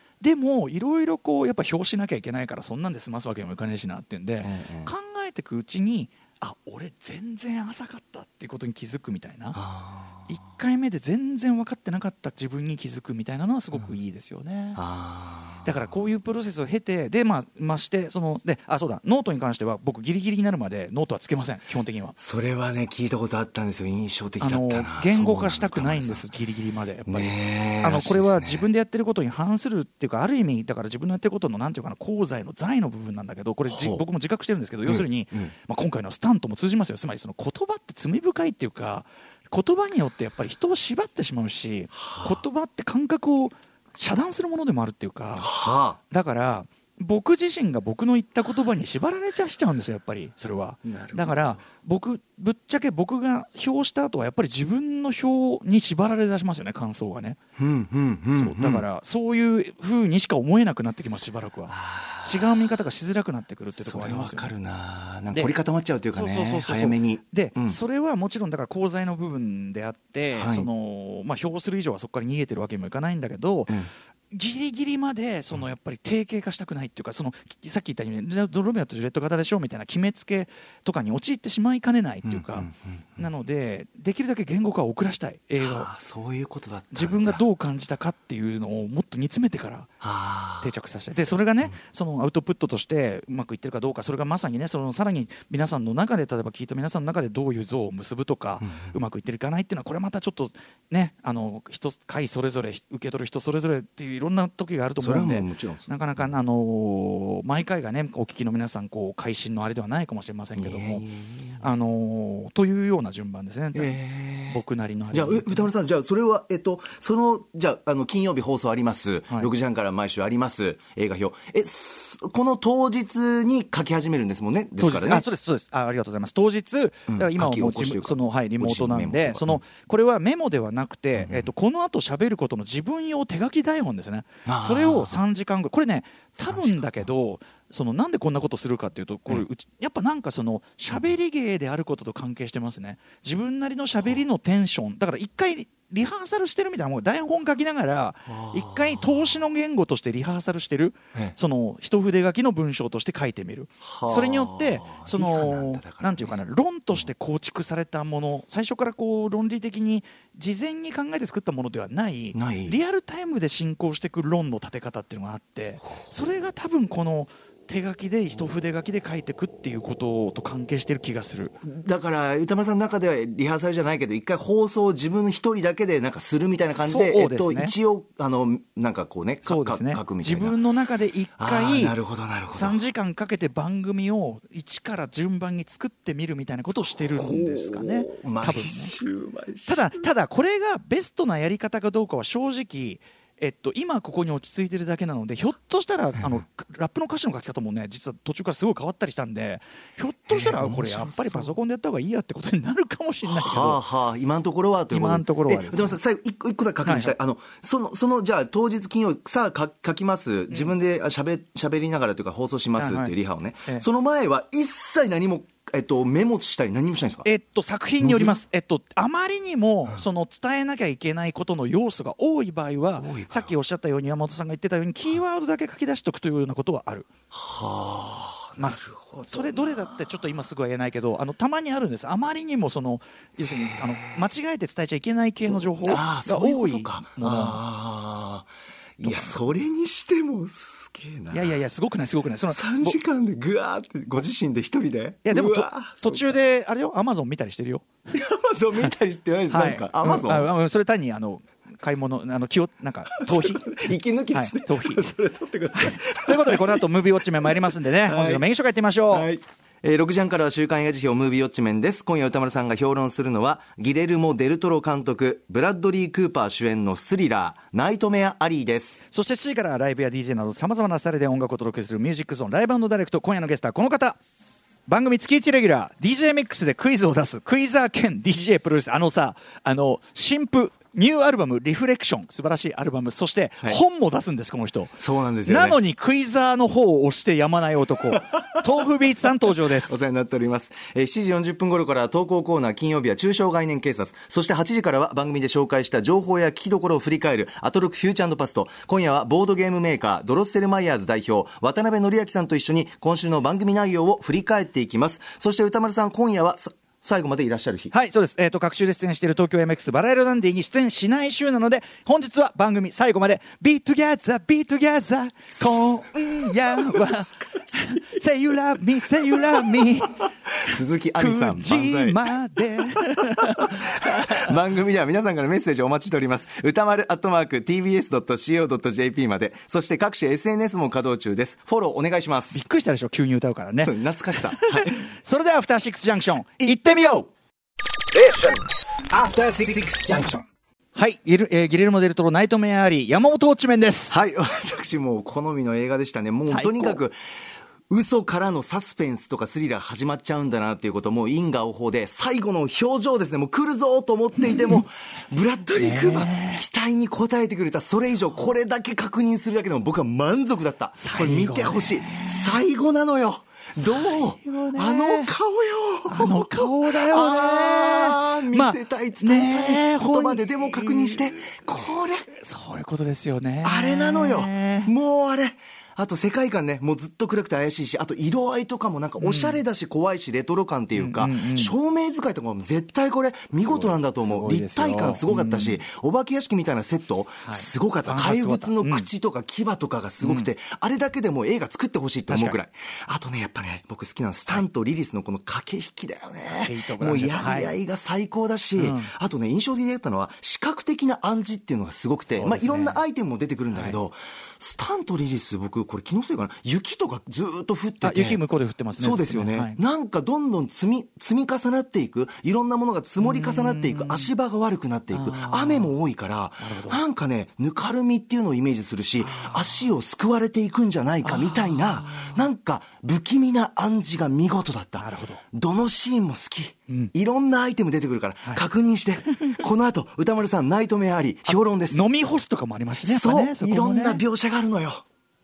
でもいろいろこうやっぱ表しなきゃいけないからそんなんで済ますわけにもいかねえしなっていうんで、ええ考えてくうちにあ俺全然浅かったっていうことに気づくみたいなあー1回目で全然分かってなかった自分に気づくみたいなのはすごくいいですよね。あーだからこういうプロセスを経てで、まあ、ましてそのであそうだノートに関しては僕ギリギリになるまでノートはつけません基本的には。それはね聞いたことあったんですよ印象的だあったのな言語化したくないんですギリギリまでやっぱり。ねえあのこれは自分ででやってることに反するっていうか、ある意味、だから自分のやってることのなんていうかな、功罪の罪の部分なんだけど、これ、じほう僕も自覚してるんですけど、要するにうんうん、まあ今回のスタントも通じますよ、つまりその言葉って罪深いっていうか、言葉によってやっぱり人を縛ってしまうし、言葉って感覚を遮断するものでもあるっていうか、はだから、僕自身が僕の言った言葉に縛られちゃしちゃうんですよ、やっぱり、それは。なるほどだから、僕、ぶっちゃけ僕が評した後は、やっぱり自分の評に縛られだしますよね、感想がね。あうんうんうんそうだからそういう風にしか思えなくなってきますしばらくは違う見方がしづらくなってくるってとこそろあれりまわすよ、ね、かるななんかで凝り固まっちゃうというかそうそうそうそねう早めにで、うんそれはもちろんだから功罪の部分であって、はいそのまあ評する以上はそこから逃げてるわけにもいかないんだけど、んギリギリまでそのやっぱり定型化したくないっていうかそのきさっき言ったようにドロメアとジュレット型でしょみたいな決めつけとかに陥ってしまいかねないっていうか、うんうんうんなのでできるだけ言語化を遅らしたい映画をあーそういうことだったんだ自分がどう感じたかっていうのをもっと煮詰めてからあー定着させてでそれがね、そのアウトプットとしてうまくいってるかどうかそれがまさにねそのさらに皆さんの中で例えば聞いた皆さんの中でどういう像を結ぶとか、うまくいってるいかないっていうのはこれまたちょっとねあの人回それぞれ受け取る人それぞれっていういろんな時があると思うんそれではもうもちろんですなかなか、あのー毎回がねお聞きの皆さんこう会心のあれではないかもしれませんけどもいえいえいあのーというような順番ですね、えー僕なりのあれじゃあ、う歌丸さん、じゃあ、それは、えっと、その、じゃあ、あの、金曜日放送あります。はい6時半から毎週あります。映画表。え、すこの当日に書き始めるんですもんね。ですからね。あそうですそうですあありがとうございます当日、んだから今はもう書き起こしというかその、はい、リモートなんご自身のメモでとかそうのんこれはメモではなくて、えっとこの後喋ることの自分用手書き台本ですねあーそれを3時間後これね多分だけどそのなんでこんなことするかっていうとこれ、うちやっぱなんかその喋り芸であることと関係してますね自分なりの喋りのテンションだから一回リハーサルしてるみたいなもう台本書きながら一回投資の言語としてリハーサルしてるええその一筆書きの文章として書いてみるはあそれによってそリハなんのだだからねなんていうかな論として構築されたもの最初からこう論理的に事前に考えて作ったものではないないリアルタイムで進行していく論の立て方っていうのがあってそれが多分この手書きで一筆書きで書いていくっていうことと関係してる気がする。だから、歌丸さんの中ではリハーサルじゃないけど、一回放送を自分一人だけでなんかするみたいな感じで、そうえっですと、ね一応、あの、なんかこうね、かそうですねか書くみたい自な。分の中で一あー回なるほど、なるほど。 3時間かけて番組を一から順番に作ってみるみたいなことをしてるんですかねおー毎多分ね週、毎週。ただただこれがベストなやり方かどうかは正直えっと、今ここに落ち着いてるだけなのでひょっとしたらあのラップの歌詞の書き方もね実は途中からすごい変わったりしたんでひょっとしたらえーこれ面白やそうっぱりパソコンでやった方がいいやってことになるかもしれないけはあどはあ、今のところはというとで今のところはでえすね歌丸さん、最後、一個、一個だけ確認したい。はいあの、その、その、じゃあ、当日金曜、さあ、書書きます。自分であ喋、喋りながらというか、放送しまはすっいてはいいうリハをねええ。その前は、一切何も、えっと、メモしたり何もしないんですかえっと、作品によります、えっと、あまりにもその伝えなきゃいけないことの要素が多い場合は、さっきおっしゃったように、山本さんが言ってたように、キーワードだけ書き出しておくというようなことはある。ますそれどれだってちょっと今すぐは言えないけどあのたまにあるんですあまりにもその要するにあの間違えて伝えちゃいけない系の情報あがあそういう多こいとかものああいやそれにしてもすげえないやいやいやすごくないすごくないその3ぼ時間でぐわーってご自身で一人でいやでもうとわー途中であれよアマゾン見たりしてるよ。アマゾン見たりしてないなんですか、アマゾン、うんああそれ単にあの買い物あの気をなんか逃避。 息抜きですね、はい逃避 それ取ってくださいということでこの後ムービーウォッチメン参りますんでね、本日のメイン紹介いってみましょう。はい。えー6時半からは週刊映画辞表ムービーウォッチメンです。今夜歌丸さんが評論するのは、ギレルモ・デルトロ監督、ブラッドリー・クーパー主演のスリラー、ナイトメア・アリーです。そして C からはライブや DJ などさまざまなスタイルで音楽をお届けするミュージックゾーンライブダイレクト今夜のゲストはこの方番組月1レギュラー DJ ミックスでクイズを出すクイザー兼 DJ プロデュースあのさあの新婦ニューアルバム「リフレクション」素晴らしいアルバムそしてはい本も出すんですこの人そうなんですよねなのにクイザーの方を押してやまない 男豆腐ビーツさん登場ですお世話になっております。えー7時40分頃から投稿コーナー、金曜日は中小概念警察。そして8時からは番組で紹介した情報や聞きどころを振り返る、アトロックフューチャーパスト。今夜はボードゲームメーカー、ドロッセルマイヤーズ代表、渡辺則明さんと一緒に今週の番組内容を振り返っていきます。そして歌丸さん、今夜はさ最後までいらっしゃる 日。はい、そうです。えっ、と、各週で出演している東京 MX バラエロダンディに出演しない週なので、本日は番組最後まで、Be Together, Be Together, 今夜は、Say You Love Me, Say You Love Me, 鈴木亜美さん、 9時万まで。歳。 番組では皆さんからメッセージをお待ちしております。歌丸アットマーク tbs.co.jp まで。そして各種 SNS も稼働中です。フォローお願いしまびっす。くりしたでしょ、急に歌うからねそう。懐かし さ。はいそれでは、アフターシックスジャンクション、行ってみよう After Six Junction. はい、ギル、えーギレルモデルトロナイトメアアリー、山本ウォッチメンです。はい、私もう好みの映画でしたね。もう最高とにかく、嘘からのサスペンスとかスリラー始まっちゃうんだなっていうことも因果応報で、最後の表情ですね、もう来るぞと思っていても、ブラッドリー・クーバー、期待に応えてくれた、それ以上これだけ確認するだけでも僕は満足だった。これ見てほしい。最後なのよ。どうあの顔よ。あの顔だよねあー見まあせたい、伝えたねえい。言葉で本人でも確認して、これ。そういうことですよね。あれなのよ。もうあれ。あと世界観ね、もうずっと暗くて怪しいし、あと色合いとかもなんかおしゃれだし怖いし、レトロ感っていうか、照明使いとかも絶対これ見事なんだと思う。すごいです立よ体感すごかったし、お化け屋敷みたいなセット、すごかった。バランス怪すごかった物の口とか牙とかがすごくて、あれだけでもう映画作ってほしいと思うくらい。あとね、やっぱね、僕好きなのはスタンとリリスのこの駆け引きだよいいねと。こもなんうですよやり合いが最高だし、うんあとね、印象的だったのは視覚的な暗示っていうのがすごくて、そうですねまあいろんなアイテムも出てくるんだけど、スタントリリス、僕、これ気のせいかな、雪とかずーっと降ってあて。雪向こうで降ってますね。そうですよね、はいなんかどんどん積み積み重なっていくいろんなものが積もり重なっていく足場が悪くなっていく雨も多いからなんかねぬかるみっていうのをイメージするし足をすくわれていくんじゃないかみたいななんか不気味な暗示が見事だったなるほどのシーンも好き、いろんなアイテム出てくるから確 認して、この後歌丸さんナイトメアあり評論です飲み干すとかもありますしね。やっぱそうねこいろもねんな描写があるのよ